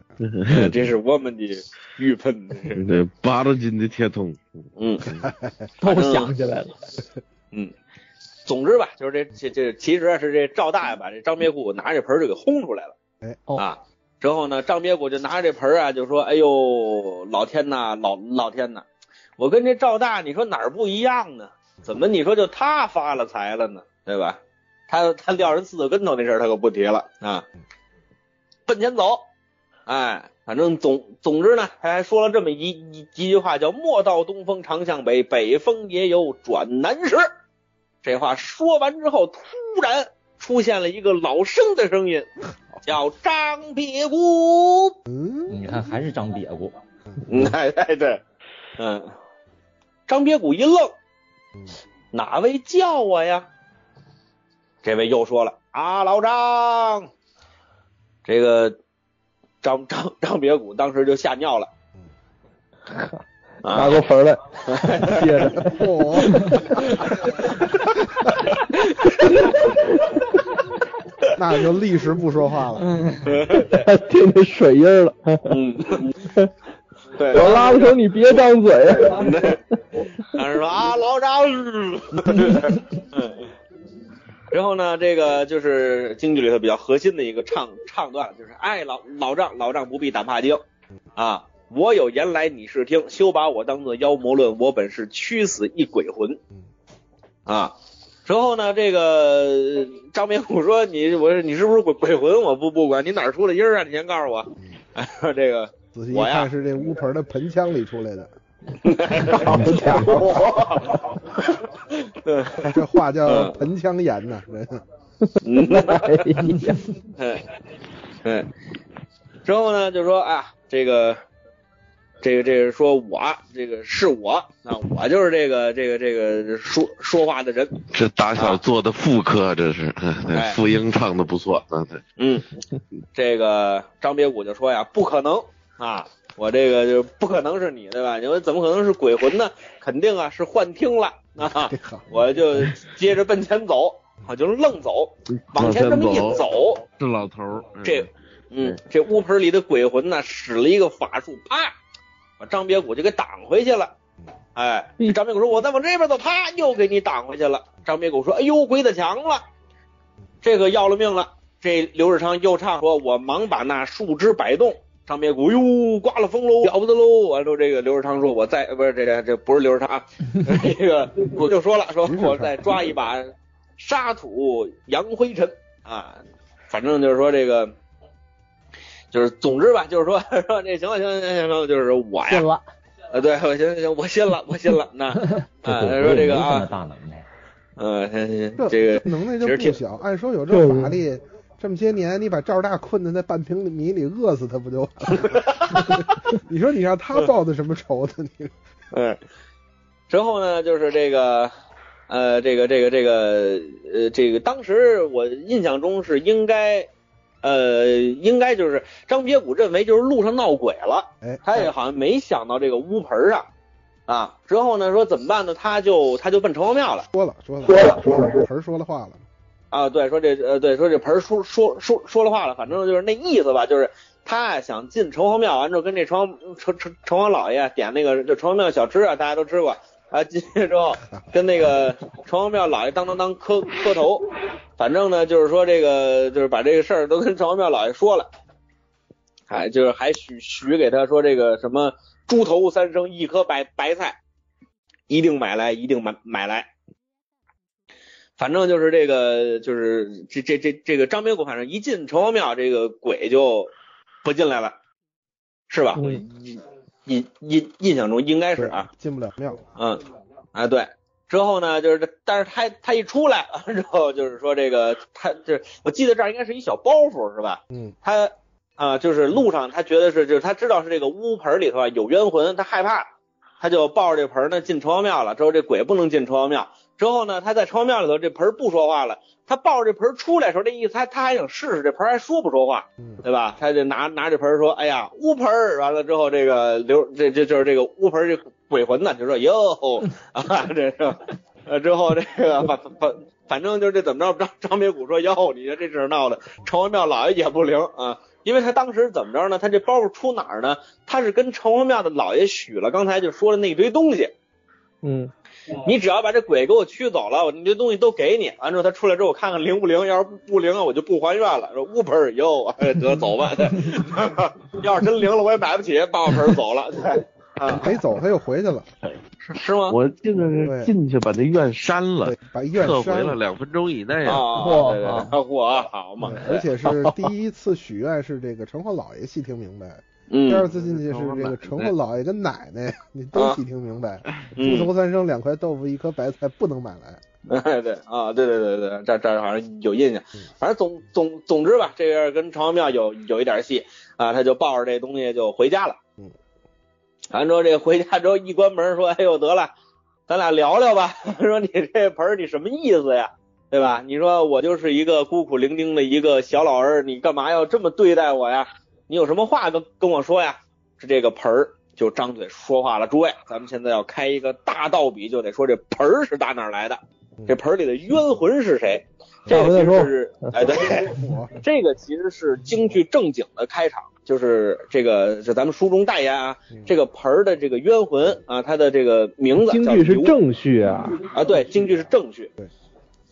这是我们的玉盆，这是这八十斤的铁桶，嗯都想起来了，嗯。总之吧，就是这这这，其实啊是这赵大爷把这张别谷拿着盆儿就给轰出来了。哎哦啊，之后呢，张别谷就拿着这盆儿啊，就说：“哎呦，老天呐，老老天呐，我跟这赵大，你说哪儿不一样呢？怎么你说就他发了财了呢？对吧？他他撂人四个跟头那事儿他可不提了啊，奔前走。哎，反正总总之呢，他还说了这么一一一句话，叫“莫道东风长向北，北风也有转南时”。这话说完之后，突然出现了一个老生的声音，叫张别谷。嗯，你看还是张瘪过，嗯， 哎哎对，嗯，张别谷一愣嗯，哪位叫我呀？这位又说了啊，老张，这个张张张别谷当时就吓尿了，拿啊， 过盆儿来，接着，那就历史不说话了， 听见水音儿了，嗯， 对，我拉的时候你别张嘴啊，当时说啊，老张，嗯，然后呢，这个就是京剧里头比较核心的一个唱唱段，就是哎老老丈老丈不必胆怕惊啊，我有言来你是听，休把我当作妖魔论，我本是屈死一鬼魂嗯啊。之后呢，这个张明虎说你我说你是不是鬼鬼魂？我不不管你哪儿出的音儿啊，你先告诉我。 哎，说这个仔细一我呀看是这乌盆的盆腔里出来的，好家伙， 这话叫嗯盆腔炎呐，这是嗯。哎呀，嗯， 嗯，之后呢，就说啊，这个，这个，这个，说我这个是我啊，我就是这个，这个，这个说说话的人。这打小做的副科，这是啊 哎副英唱的不错，嗯，对 嗯，这个张别谷就说呀，不可能啊，我这个就不可能是你，对吧？你说怎么可能是鬼魂呢？肯定啊，是幻听了啊！这好，我就接着奔前走，啊，就愣走，往前这么一 往前走，是老头儿。嗯这，嗯，这乌盆里的鬼魂呢，使了一个法术，啪，把张别谷就给挡回去了。哎，张别谷说：“我再往这边走，啪，又给你挡回去了。”张别谷说：“哎呦，鬼打墙了，这个要了命了。”这刘世昌又唱说：“我忙把那树枝摆动。”张别谷哟，刮了风喽，了不得喽！完了之后，这个刘世昌说：“我再不是这这这不是刘世昌啊，这个我就说了，说我再抓一把沙土扬灰尘啊，反正就是说这个，就是总之吧，就是说说这行了行了行了行了，就是我呀信，了，啊，对，我行行行，我信了，我信了。 那啊，他说这个啊，大能耐，嗯，行行行，这这个能耐其实就挺不小。按说有这法力，这么些年你把赵大困在那半平米里饿死他不就完了？你说你让他报的什么仇呢？你 嗯，之后呢，就是这个，呃，这个这个这个呃，这个当时我印象中是应该，呃，应该就是张别谷认为就是路上闹鬼了，哎，他也好像没想到这个乌盆上，啊，之后呢说怎么办呢？他就他就奔城隍庙了。说了说了说了说了，盆儿说了话了，啊，对，说这呃，对，说这盆儿说说说说了话了，反正就是那意思吧，就是他想进城隍庙，完之后跟这城隍城城城隍老爷点那个这城隍庙小吃啊，大家都吃过啊，进去之后跟那个城隍庙老爷当当当磕磕头，反正呢就是说这个就是把这个事儿都跟城隍庙老爷说了，哎，就是还许许给他说这个什么猪头三升一颗白白菜，一定买来，一定买买来。反正就是这个，就是这这这这个张别谷，反正一进城隍庙，这个鬼就不进来了，是吧？ 嗯印印印象中应该是啊，进不了庙，嗯，啊对。之后呢，就是这，但是他他一出来， 之后就是说这个他就是，我记得这儿应该是一小包袱是吧？嗯，他啊、就是路上他觉得是，就是他知道是这个乌盆里头啊有冤魂，他害怕，他就抱着这盆呢进城隍庙了。之后这鬼不能进城隍庙，之后呢他在城隍庙里头这盆不说话了，他抱着这盆出来的时候，这意思他他还想试试这盆还说不说话，嗯对吧？他就拿拿这盆儿说，哎呀，乌盆儿，完了之后，这个刘这这就是这个乌盆儿这鬼魂呢，就说哟啊，这是呃之后这个反反反反正就是这怎么着张张别谷说哟，你这这事儿闹的，城隍庙老爷也不灵啊，因为他当时怎么着呢？他这包袱出哪儿呢？他是跟城隍庙的老爷许了刚才就说的那一堆东西，嗯，你只要把这鬼给我驱走了，我这东西都给你。完之后他出来之后，我看看灵不灵，要是不灵啊，我就不还愿了。说乌盆儿哟，哎得走吧。 要是真灵了，我也买不起，把我盆儿走了。啊，没走他又回去了，是是吗？我进对去进去把那院删了对，，把医院撤回删了，两分钟以内啊。啊，嚯对对 对嚯，好嘛，而且是第一次许愿是这个城隍老爷细听明白，第二 嗯次进去是这个城隍老爷跟奶奶，你都细听明白。猪啊嗯，头三生两块豆腐一颗白菜不能买来，哎 对啊，对对对对，这这好像有印象。反正总总总之吧，这个跟城隍庙有有一点戏啊，他就抱着这东西就回家了。嗯，完之后这回家之后一关门说：“哎呦得了，咱俩聊聊吧。” 说你这盆儿你什么意思呀？对吧？你说我就是一个孤苦伶仃的一个小老儿，你干嘛要这么对待我呀？你有什么话跟跟我说呀？是这个盆儿就张嘴说话了。诸位，咱们现在要开一个大道比，就得说这盆儿是打哪儿来的，这盆儿里的冤魂是谁？这个其实是哎对。 我这个其实是京剧正经的开场，就是这个就咱们书中代言啊，这个盆儿的这个冤魂啊，它的这个名字嗯京叫剧是刘正 序啊，啊，对，京剧是正剧。对，